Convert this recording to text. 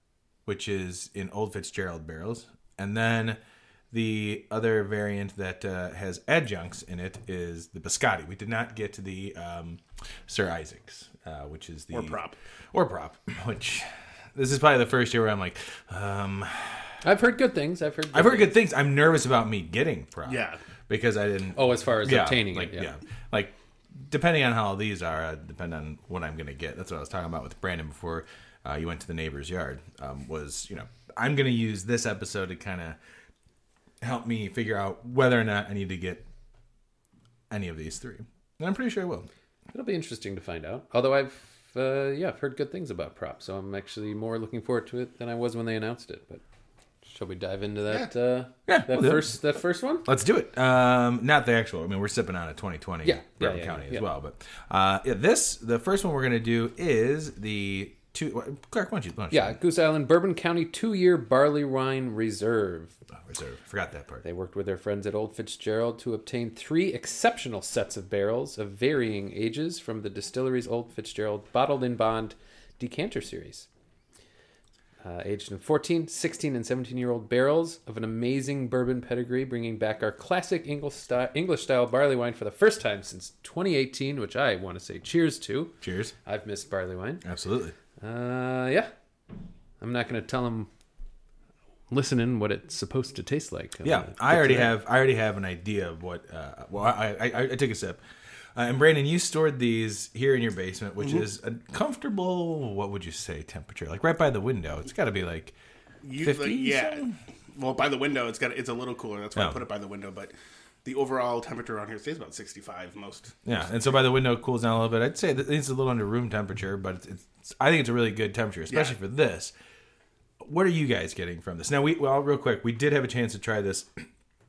which is in Old Fitzgerald barrels, and then the other variant that uh, has adjuncts in it is the biscotti. We did not get to the um, Sir Isaac's, uh, which is the Or prop. or prop, which. This is probably the first year where I'm like, um, I've heard good things. I've heard. Good I've heard good things. I'm nervous about me getting prop. Yeah. Because I didn't Oh, as far as yeah, obtaining like, it, yeah. Like depending on how these are, uh, depend on what I'm gonna get. That's what I was talking about with Brandon before uh, you went to the neighbor's yard. Um, was you know I'm gonna use this episode to kind of help me figure out whether or not I need to get any of these three, and I'm pretty sure I will. It'll be interesting to find out. Although I've, uh, yeah, I've heard good things about prop, so I'm actually more looking forward to it than I was when they announced it. But shall we dive into that? Uh, Yeah, that we'll do it. first, that first one. Let's do it. Um, not the actual. I mean, we're sipping on a 2020 Yeah, yeah, Bourbon yeah, County yeah, as yeah. well. But uh, yeah, this the first one we're gonna do is the two. Clark, why don't you? Why don't you Yeah, Goose Island Bourbon County two-year barley wine reserve. reserve. Forgot that part. They worked with their friends at Old Fitzgerald to obtain three exceptional sets of barrels of varying ages from the distillery's Old Fitzgerald bottled in bond Decanter Series. Uh, aged in 14, 16, and 17 year old barrels of an amazing bourbon pedigree, bringing back our classic English style, English style barley wine for the first time since 2018, which I want to say cheers to. Cheers. I've missed barley wine. Absolutely. Uh, yeah. I'm not going to tell them listening what it's supposed to taste like. Uh, I'm Yeah, gonna I get already to that. have. I already have an idea of what. Uh, well, I, I I- I took a sip. Uh, and Brandon, you stored these here in your basement, which Mm-hmm. is a comfortable. What would you say temperature? Like right by the window. It's got to be like You, 50 like, yeah. something? Well, by the window, it's got it's a little cooler. That's why Oh. I put it by the window. But the overall temperature around here stays about sixty five most. yeah. And so by the window, it cools down a little bit. I'd say that it's a little under room temperature, but it's. it's I think it's a really good temperature, especially for this. What are you guys getting from this? Now we well, real quick, we did have a chance to try this